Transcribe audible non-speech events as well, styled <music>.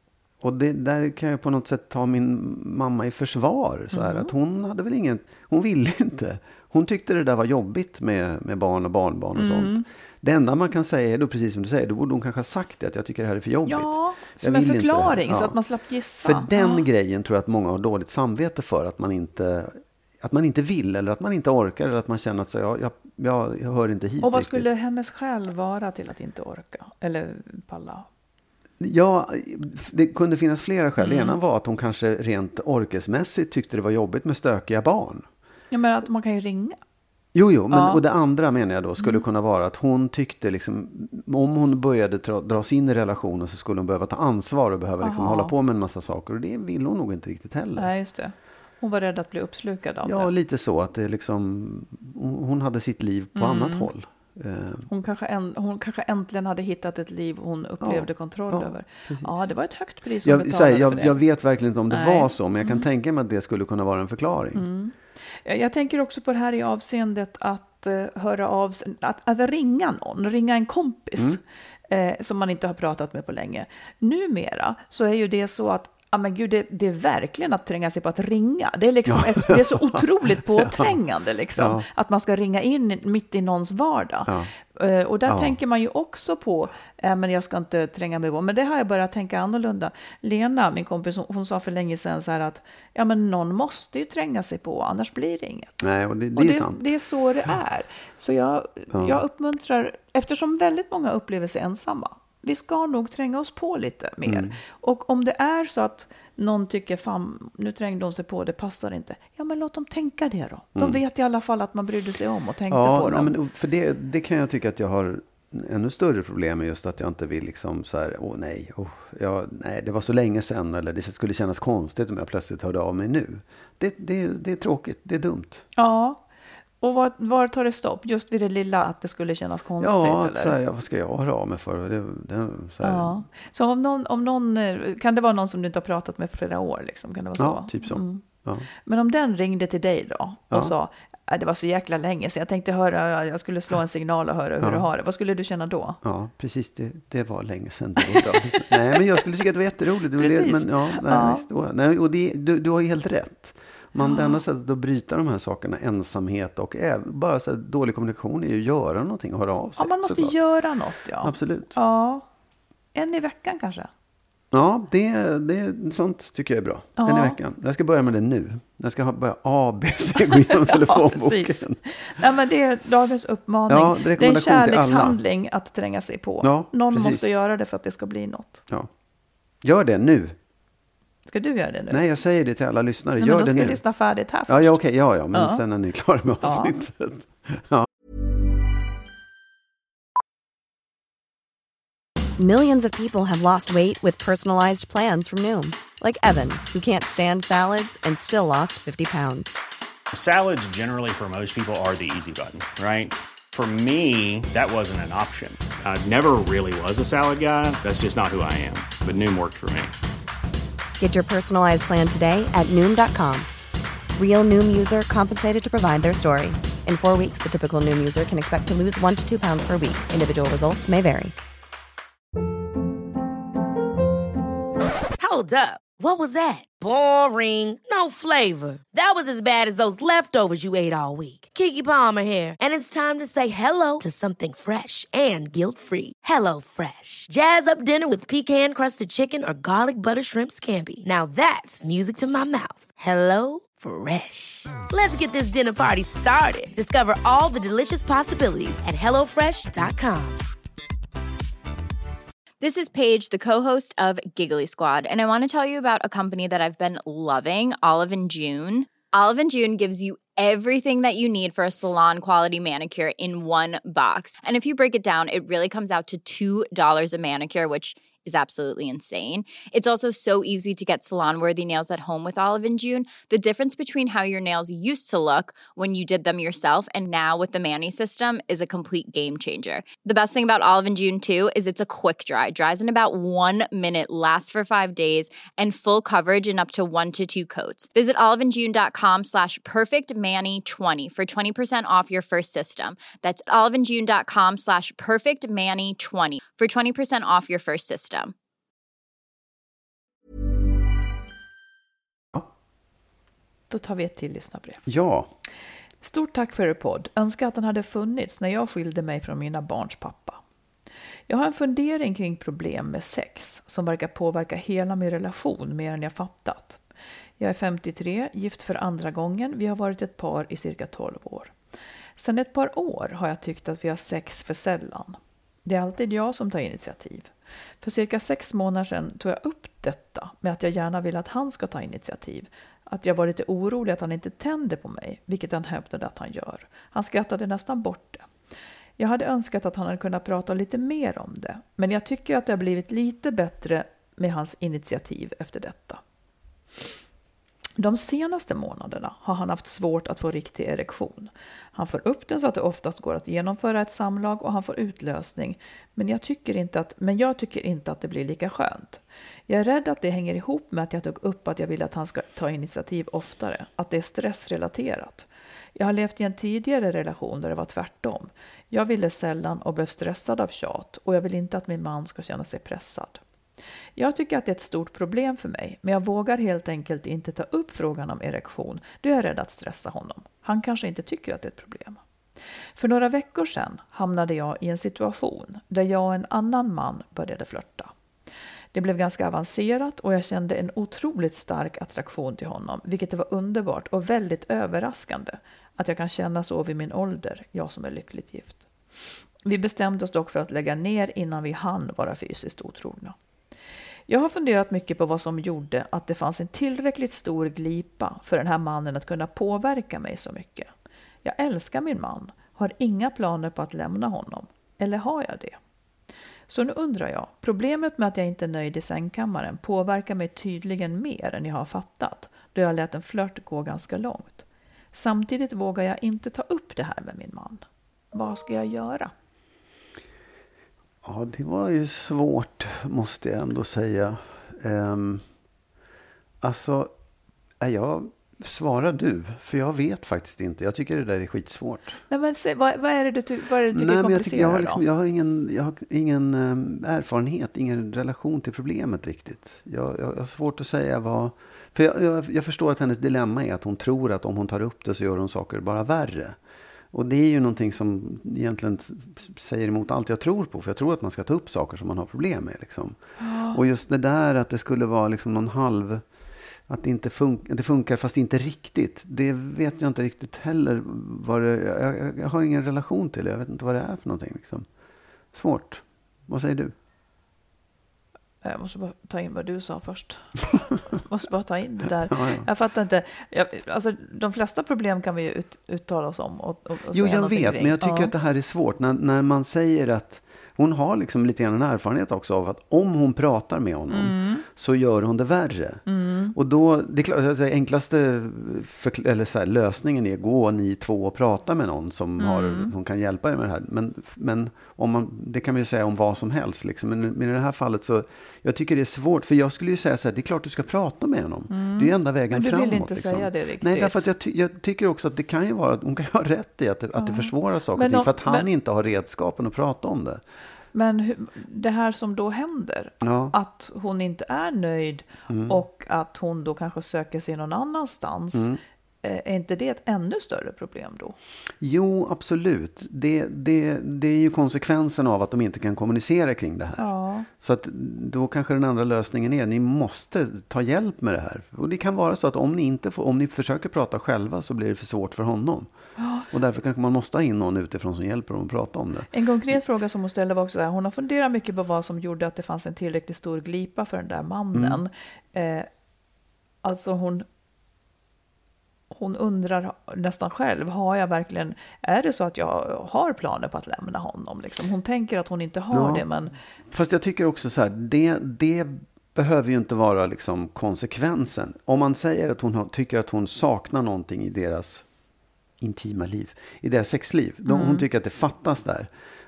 Och det, där kan jag på något sätt ta min mamma i försvar. Så här, Mm. att hon hade väl ingen... Hon ville inte. Hon tyckte det där var jobbigt med, med barn och barnbarn och Mm. sånt. Det enda man kan säga är då precis som du säger, då borde hon kanske ha sagt det, att jag tycker det här är för jobbigt. ja, som en förklaring så Ja. att man slapp gissa. För den Ja. grejen tror jag att många har dåligt samvete för, att man inte, att man inte vill eller att man inte orkar eller att man känner att så, jag, jag, jag, jag hör inte hit Och vad riktigt. skulle hennes skäl vara till att inte orka? Eller palla? Ja, det kunde finnas flera skäl. Mm. Det ena var att hon kanske rent orkesmässigt tyckte det var jobbigt med stökiga barn. Jag menar att man kan ju ringa. Jo, jo, men, Ja. Mm. och det andra menar jag då skulle kunna vara att hon tyckte liksom, om hon började dra, dras in i relationen så skulle hon behöva ta ansvar och behöva liksom Aha. hålla på med en massa saker. Och det vill hon nog inte riktigt heller. Nej, just det. Hon var rädd att bli uppslukad av Ja, det. lite så att det liksom, hon hade sitt liv på Mm. annat håll. Eh, Hon kanske, en, hon kanske äntligen hade hittat ett liv hon upplevde Ja, kontroll ja, över. precis. Ja, det var ett högt pris hon jag, betalade här, för jag, det. jag vet verkligen inte om det Nej. Mm. var så, men jag kan tänka mig att det skulle kunna vara en förklaring. Jag, jag tänker också på det här i avseendet att eh, höra av att, att ringa någon, ringa en kompis Mm. eh, som man inte har pratat med på länge. Numera så är ju det så att Ja men gud, det, det är verkligen att tränga sig på att ringa. Det är, liksom ett, det är så <laughs> otroligt påträngande liksom, Ja. att man ska ringa in mitt i någons vardag. Ja. Eh, Och där Ja. tänker man ju också på, eh, men jag ska inte tränga mig på, men det har jag börjat tänka annorlunda. Lena, min kompis, hon, hon sa för länge sedan så här att, ja men någon måste ju tränga sig på, annars blir det inget. Nej, och det, det Och är det, sant. det är så det är. Så jag, Ja. jag uppmuntrar, eftersom väldigt många upplever sig ensamma, vi ska nog tränga oss på lite mer. Mm. Och om det är så att någon tycker, fan, nu trängde hon sig på, det passar inte. Ja, men låt dem tänka det då. De vet i alla fall att man brydde sig om och tänkte på Mm. Ja, dem. nej, men för det, det kan jag tycka att jag har ännu större problem med just att jag inte vill liksom så här, åh nej, åh, jag, nej, det var så länge sedan eller det skulle kännas konstigt om jag plötsligt hörde av mig nu. Det, det, det är tråkigt, det är dumt. Ja. Och var, var tar det stopp? Just vid det lilla att det skulle kännas konstigt? Ja, eller? så här, vad ska jag höra av mig för? Det, det, så Ja. Så om någon, om någon, kan det vara någon som du inte har pratat med för flera år? Liksom? Kan det vara så? ja, typ så. Mm. Ja. Men om den ringde till dig då och Ja. sa, "Äh, det var så jäkla länge så jag tänkte höra, jag skulle slå en signal och höra hur Ja. du har det. Vad skulle du känna då? Ja, precis. Det, det var länge sedan. Var <laughs> bra. nej, men jag skulle tycka att det var jätteroligt. Precis. men, ja, nej, Ja. Visst, då, nej, och det, du, du har ju helt rätt. Man, Det enda sättet att bryta de här sakerna, ensamhet och bara så här, dålig kommunikation, är ju att göra någonting och höra av sig. Ja, man måste såklart. göra något. Ja. Absolut. Ja. En i veckan kanske. Ja, det, det, sånt tycker jag är bra. Ja. En i veckan. Jag ska börja med det nu. Jag ska börja A, B, C, gå igenom <laughs> telefonboken. precis. Nej, men det är dagens uppmaning. Ja, det är det är en kärlekshandling att tränga sig på. Ja, Någon precis. måste göra det för att det ska bli något. Ja. Gör det nu. Ska du göra det nu? Nej, jag säger det till alla lyssnare. Nej, men Gör då det ska nu. lyssna färdigt här först. Ja, ja okej. Ja, ja. Men Ja. sen när ni är klara med Ja. avsnittet. <laughs> Millions of people have lost weight with personalized plans from Noom, like Evan, who can't stand salads and still lost 50 pounds. Salads, generally, for most people, are the easy button, right? For me, that wasn't an option. I never really was a salad guy. That's just not who I am. But Noom worked for me. Get your personalized plan today at Noom.com. Real Noom user compensated to provide their story. In four weeks, the typical Noom user can expect to lose one to two pounds per week. Individual results may vary. Hold up. What was that? Boring. No flavor. That was as bad as those leftovers you ate all week. Kiki Palmer here, and it's time to say hello to something fresh and guilt-free. Hello Fresh. Jazz up dinner with pecan-crusted chicken or garlic butter shrimp scampi. Now that's music to my mouth. Hello Fresh. Let's get this dinner party started. Discover all the delicious possibilities at hellofresh.com. This is Paige, the co-host of Giggly Squad, and I want to tell you about a company that I've been loving, Olive and June. Olive and June gives you everything that you need for a salon quality manicure in one box. And if you break it down, it really comes out to $2 a manicure, which is absolutely insane. It's also so easy to get salon worthy nails at home with Olive and June. The difference between how your nails used to look when you did them yourself and now with the Manny system is a complete game changer. The best thing about Olive and June too is it's a quick dry. Dries in about one minute, lasts for five days, and full coverage in up to one to two coats. Visit oliveandjune.com slash perfectmanny20 for 20% off your first system. That's oliveandjune.com slash perfectmanny20 for 20% off your first system. Då tar vi ett till lyssnarbrev. Ja, Stort tack för er podd. Önskar att den hade funnits när jag skilde mig från mina barns pappa. Jag har en fundering kring problem med sex som verkar påverka hela min relation mer än jag fattat. Jag är 53, gift för andra gången. Vi har varit ett par i cirka 12 år. Sedan ett par år har jag tyckt att vi har sex för sällan. Det är alltid jag som tar initiativ. För cirka sex månader sedan tog jag upp detta med att jag gärna vill att han ska ta initiativ. Att jag var lite orolig att han inte tänder på mig, vilket han hävdade att han gör. Han skrattade nästan bort det. Jag hade önskat att han hade kunnat prata lite mer om det, men jag tycker att det har blivit lite bättre med hans initiativ efter detta. De senaste månaderna har han haft svårt att få riktig erektion. Han får upp den så att det oftast går att genomföra ett samlag och han får utlösning. Men jag tycker inte att, men jag tycker inte att det blir lika skönt. Jag är rädd att det hänger ihop med att jag tog upp att jag vill att han ska ta initiativ oftare. Att det är stressrelaterat. Jag har levt i en tidigare relation där det var tvärtom. Jag ville sällan och blev stressad av tjat och jag vill inte att min man ska känna sig pressad. Jag tycker att det är ett stort problem för mig, men jag vågar helt enkelt inte ta upp frågan om erektion då jag är rädd att stressa honom. Han kanske inte tycker att det är ett problem. För några veckor sedan hamnade jag i en situation där jag och en annan man började flörta. Det blev ganska avancerat och jag kände en otroligt stark attraktion till honom, vilket var underbart och väldigt överraskande att jag kan känna så vid min ålder, jag som är lyckligt gift. Vi bestämde oss dock för att lägga ner innan vi hann vara fysiskt otrogna. Jag har funderat mycket på vad som gjorde att det fanns en tillräckligt stor glipa för den här mannen att kunna påverka mig så mycket. Jag älskar min man, har inga planer på att lämna honom. Eller har jag det? Så nu undrar jag, problemet med att jag inte är nöjd i sängkammaren påverkar mig tydligen mer än jag har fattat, då jag lät en flört gå ganska långt. Samtidigt vågar jag inte ta upp det här med min man. Vad ska jag göra? Ja, det var ju svårt måste jag ändå säga. Um, alltså, jag svara du, för jag vet faktiskt inte. Jag tycker det där är skitsvårt. Nej, men se, vad, vad är det du, vad är det du tycker Nej, är men jag, har komplicerat liksom, jag har ingen, jag har ingen ehm, erfarenhet, ingen relation till problemet riktigt. Jag, jag, jag har svårt att säga vad... För jag, jag, jag förstår att hennes dilemma är att hon tror att om hon tar upp det så gör hon saker bara värre. Och det är ju någonting som egentligen säger emot allt jag tror på. För jag tror att man ska ta upp saker som man har problem med. Liksom. Och just det där att det skulle vara liksom någon halv... Att det inte fun- det funkar fast inte riktigt. Det vet jag inte riktigt heller. Vad det, jag, jag, jag har ingen relation till det. Jag vet inte vad det är för någonting. Liksom. Svårt. Vad säger du? Jag måste bara ta in vad du sa först. <laughs> måste bara ta in det där. Ja, ja. Jag fattar inte. Jag, alltså, de flesta problem kan vi ju ut, uttala oss om. Och, och, Jo, jag vet, kring. men jag tycker Ja. att det här är svårt. När, när man säger att hon har liksom lite grann en erfarenhet också av att om hon pratar med honom Mm. så gör hon det värre. Och då, det är det enklaste förkl- eller så här, lösningen är gå ni två och prata med någon som, Mm. har, som kan hjälpa er med det här. Men, men om man, det kan man ju säga om vad som helst. Liksom. Men, men i det här fallet så, jag tycker det är svårt. För jag skulle ju säga så här, det är klart du ska prata med honom. Det är ju enda vägen Mm. Men du framåt. vill inte liksom. säga det riktigt. Nej, därför att jag, ty- jag tycker också att det kan ju vara, hon kan ju <laughs> ha rätt i att det, att det försvårar saker och ting. För att han men- inte har redskapen att prata om det. Men hur, det här som då händer, Ja. att hon inte är nöjd Mm. och att hon då kanske söker sig någon annanstans. Mm. eh, Är inte det ett ännu större problem då? Jo, absolut. Det, det, det är ju konsekvensen av att de inte kan kommunicera kring det här. Ja. Så att då kanske den andra lösningen är, ni måste ta hjälp med det här. Och det kan vara så att om ni, inte får, om ni försöker prata själva så blir det för svårt för honom. Och därför kanske man måste ha in någon utifrån som hjälper dem att prata om det. En konkret fråga som hon ställde var också så här, hon har funderat mycket på vad som gjorde att det fanns en tillräckligt stor glipa för den där mannen. Mm. Eh, alltså hon, hon undrar nästan själv, har jag verkligen, är det så att jag har planer på att lämna honom? Liksom? Hon tänker att hon inte har Ja. det, men Fast jag tycker också så här, det, det behöver ju inte vara liksom konsekvensen. Om man säger att hon har, tycker att hon saknar någonting i deras intima liv, i deras sexliv. Då Hon tycker att det fattas där.